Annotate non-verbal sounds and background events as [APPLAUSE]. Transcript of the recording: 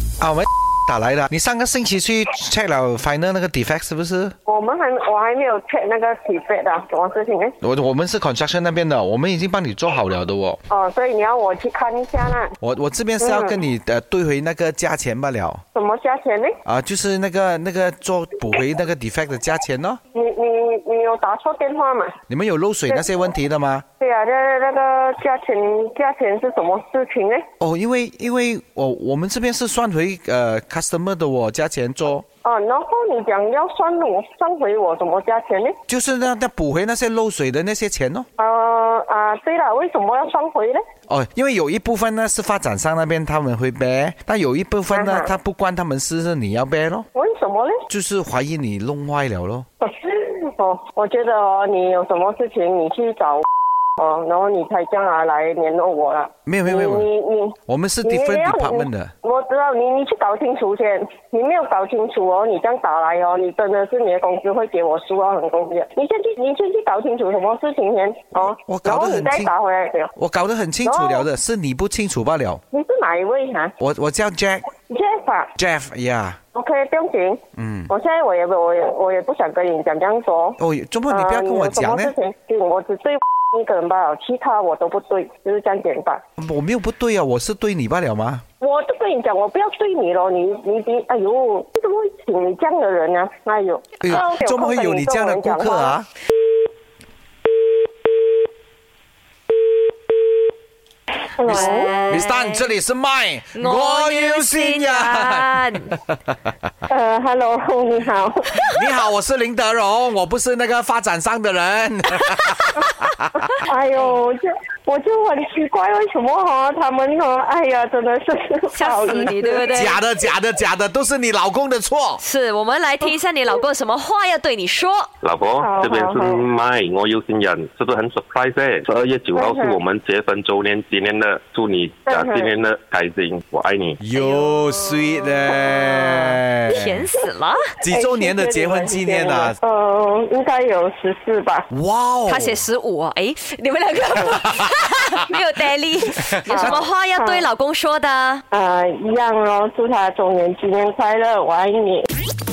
啊，喂， [LAUGHS] 打来了。你上个星期去 check 了 final 那个 defect 是不是？我们还我还没有 check 那个体费的什么事情呢？我我们是 construction 那边的，我们已经帮你做好了的哦。哦，所以你要我去看一下啦。我我这边是要跟你呃对回那个价钱罢了什么价钱呢？啊，就是那个那个做补回那个 defect 的价钱哦。你你你有打错电话嘛？你们有漏水那些问题的吗？对啊，那那个价钱价钱是什么事情呢？哦，因为因为我我们这边是算回呃 customer 的哦，价钱做哦，然后你讲要算我算回我什么价钱呢？就是那那补回那些漏水的那些钱哦。呃啊，对了，为什么要算回呢？哦，因为有一部分呢是发展商那边他们会 bear，但有一部分呢嗯哼他不关他们事，是你要 bear 咯，为什么呢？ [LAUGHS] 就是怀疑你弄坏了咯。哦，我觉得哦，你有什么事情你去找哦，然后你才这样啊来联络我了。没有没有没你有，你你我们是你 different 要 department 的。我我知道你，你去搞清楚先。你没有搞清楚哦，你这样打来哦，你真的是你的工资会给我输啊，很公平。你先去，你先去搞清楚什么事情先哦，我搞得很然后你再清打回来给我。我搞得很清楚了的，是你不清楚罢了。你是哪一位哈、啊、我我叫 Jack ？Jeff 啊 Jeff 呀、 ，OK，不用紧。嗯，我现在我也我也我也不想跟你讲这样说。哦，周末你不要啊跟我讲呢呃、你有，什么事情我只对一个人罢了，其他我都不对，就是这样简单。我没有不对啊，我是对你罢了吗？我都跟你讲，我不要对你咯，你你你，哎呦，你怎么会请你这样的人呢、哎呦，哎呦啊，周末会有你这样的顾客啊？？我有空跟你做人讲话哎喂 Miss Tan，这里是麦，我要先先人，呃，Hello，你好， [LAUGHS] 你好，我是林德荣，我不是那个发展商的人。哎呦，我就我就很奇怪，为什么哈、他们哈、哎呀，真的是吓死你，对不对？假的，假的，假的，都是你老公的错。是我们来听一下你老公有什么话要对你说。老婆好，这边是好好麦，我有新人，是不是很 surprise 欸？十二月九号嗯哼是我们结婚周年纪念的，祝你啊嗯哼纪念的开心，我爱哎你。哟，sweet 嘞，甜死了！几周年的结婚纪念啊！呃，应该有十四吧。哇哦，他写十五哦，哎，你们 [LAUGHS] 两个没有 daily，有什么话要对老公说的？呃，一样哦，祝他周年纪念快乐，我爱你。